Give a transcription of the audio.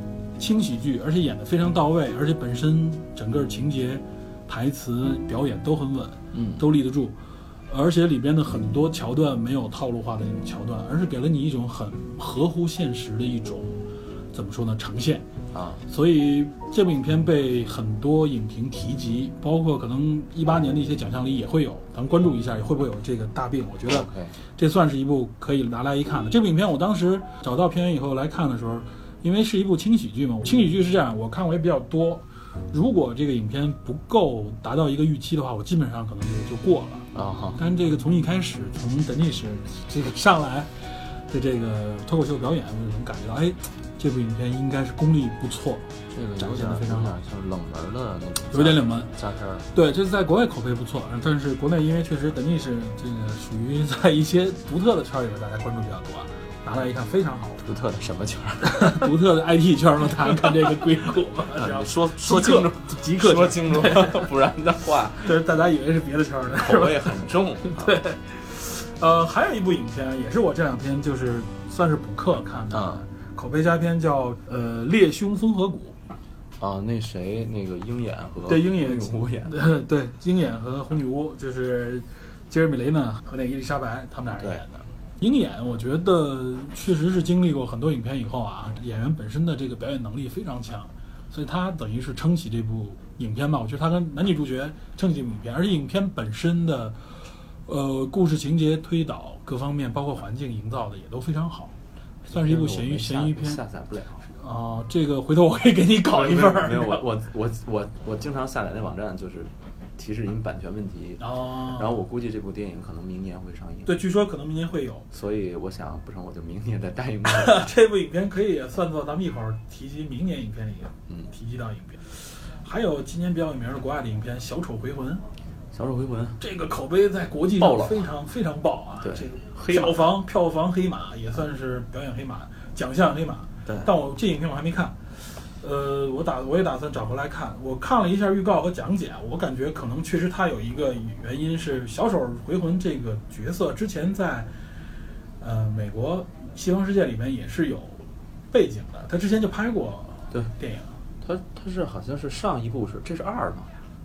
轻喜剧，而且演得非常到位，而且本身整个情节、台词、表演都很稳，嗯都立得住，而且里边的很多桥段没有套路化的那种桥段，而是给了你一种很合乎现实的一种，怎么说呢，呈现。啊，所以这部影片被很多影评提及，包括可能一八年的一些奖项里也会有，咱们关注一下，也会不会有这个大病？我觉得 OK，这算是一部可以拿来一看的。这部影片我当时找到片源以后来看的时候，因为是一部轻喜剧嘛，轻喜剧是这样，我看过也比较多。如果这个影片不够达到一个预期的话，我基本上可能就就过了。啊哈，但这个从一开始，从 Danish 这个上来的这个脱口秀表演，我就能感觉到，哎，这部影片应该是功力不错，这个展有现点的有非点常好，像冷门的那种，有点冷门。加片儿，对，这是在国外口碑不错，但是国内因为确实 Danish 这个属于在一些独特的圈里边，大家关注比较多，啊，拿来一看非常好，独特的什么圈儿？独特的 IT 圈嘛，大家看这个硅 谷，然后说说极客清楚，极客圈说清楚， 不然的话对大家以为是别的圈的，口味很 重。啊对，呃，还有一部影片也是我这两天就是算是补课看的，啊口碑佳片叫呃《猎凶风河谷》。啊，那谁那个鹰眼和对鹰眼女巫演，对 对，鹰眼和红女巫就是杰瑞米雷呢和那伊丽莎白他们俩人演的。鹰眼，我觉得确实是经历过很多影片以后啊，演员本身的这个表演能力非常强，所以他等于是撑起这部影片吧。我觉得他跟男女主角撑起这部影片，而且影片本身的呃故事情节推导各方面，包括环境营造的也都非常好，算是一部这个咸我鱼没下咸鱼片下载不了。啊、这个回头我可以给你搞 一份儿。没有，我我我我我经常下载那网站就是提示您版权问题，哦，然后我估计这部电影可能明年会上映。对，，据说可能明年会有。所以我想，不成我就明年再带一部。 这部影片可以也算作咱们一会儿提及明年影片里嗯提及到影片。还有今年比较有名的国外的影片《小丑回魂》，小丑回魂这个口碑在国际爆上了非常非常爆啊！对这个黑马票房票房黑马也算是表演黑马，奖项黑马。对但我这影片我还没看，呃，我打我也打算找回来看。我看了一下预告和讲解，啊我感觉可能确实它有一个原因是小丑回魂这个角色之前在呃美国西方世界里面也是有背景的，他之前就拍过对电影。他他是好像是上一部是这是二吗？